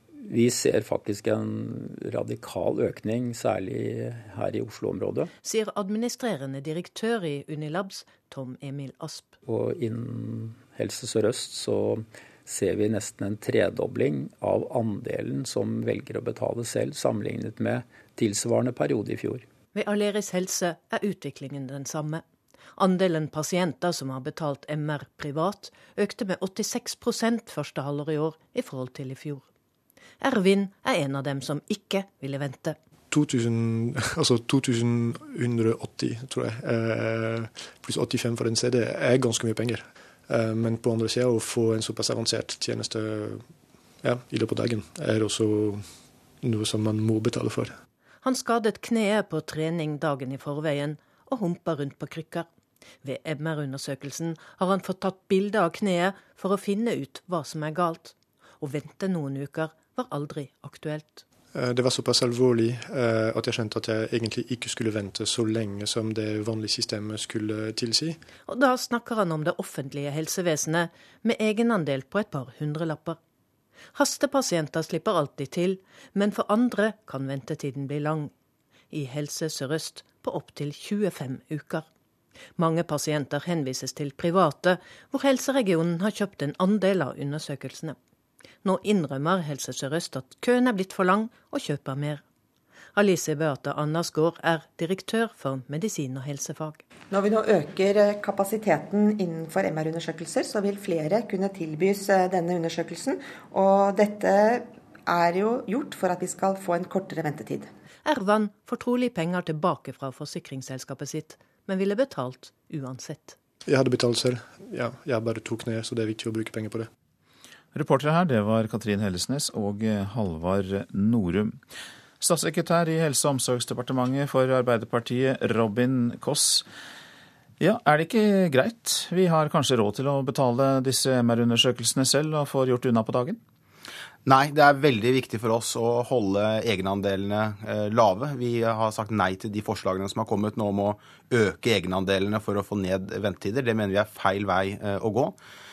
Vi ser faktisk en radikal økning, særlig her i Oslo-området. Sier administrerende direktør i Unilabs, Tom Emil Asp. Og innen Helse Sør-Øst så ser vi nesten en tredobling av andelen som velger å betale selv, sammenlignet med tilsvarende periode i fjor. Ved Aleris helse er utviklingen den samme. Andelen pasienter som har betalt MR privat, økte med 86 første halvår i år i forhold til i fjor. Ervin er en av dem som ikke ville vente. 2000, altså 2180, tror jeg, eh, pluss 85 for en CD, er ganske mye penger. Eh, men på andre sida, å få en såpass avansert tjeneste ja, i løpet av dagen, er også noe som man må betale for. Han skadet kneet på trening dagen i forveien og humpa rundt på krykker. Ved MR-undersøkelsen har han fått tatt bilde av kneet for å finne ut hva som er galt. Å vente noen uker var aldri aktuelt. Eh, det var såpass alvorlig eh, at jeg skjønte at jeg egentlig ikke skulle vente så lenge som det vanlige systemet skulle tilsi. Og da snakker han om det offentlige helsevesenet, med egenandel på et par hundrelapper. Hastepasienter slipper alltid til, men for andre kan ventetiden bli lang. I Helse Sør-Øst på opptil 25 uker. Mange pasienter henvises til private, hvor helseregionen har kjøpt en andel av undersøkelsene. Nå innrømmer Helse Sør-Øst at køen er blitt for lang, og kjøper mer. Alice Beate Andersgaard er direktør for medisin og helsefag. Når vi nå øker eh, kapasiteten innenfor MR-undersøkelser, så vil flere kunne tilbys eh, denne undersøkelsen. Og dette er jo gjort for at vi skal få en kortere ventetid. Ervan får trolig penger tilbake fra forsikringsselskapet sitt, men ville betalt uansett. Jeg hadde betalt selv. Ja, jeg bare tok ned, så det er viktig å bruke penger på det. Reportere her, det var Katrin Hellesnes og Halvard Norum. Statssekretær i Helse- og omsorgsdepartementet for Arbeiderpartiet, Robin Koss. Ja, Er det ikke greit? Vi har kanskje råd til å betale disse MR-undersøkelsene selv og får gjort unna på dagen? Nei, det er veldig viktig for oss å holde egenandelene eh, lave. Vi har sagt nei til de forslagene som har kommet nå om å øke egenandelene for å få ned ventetider. Det mener vi er feil vei eh, å gå.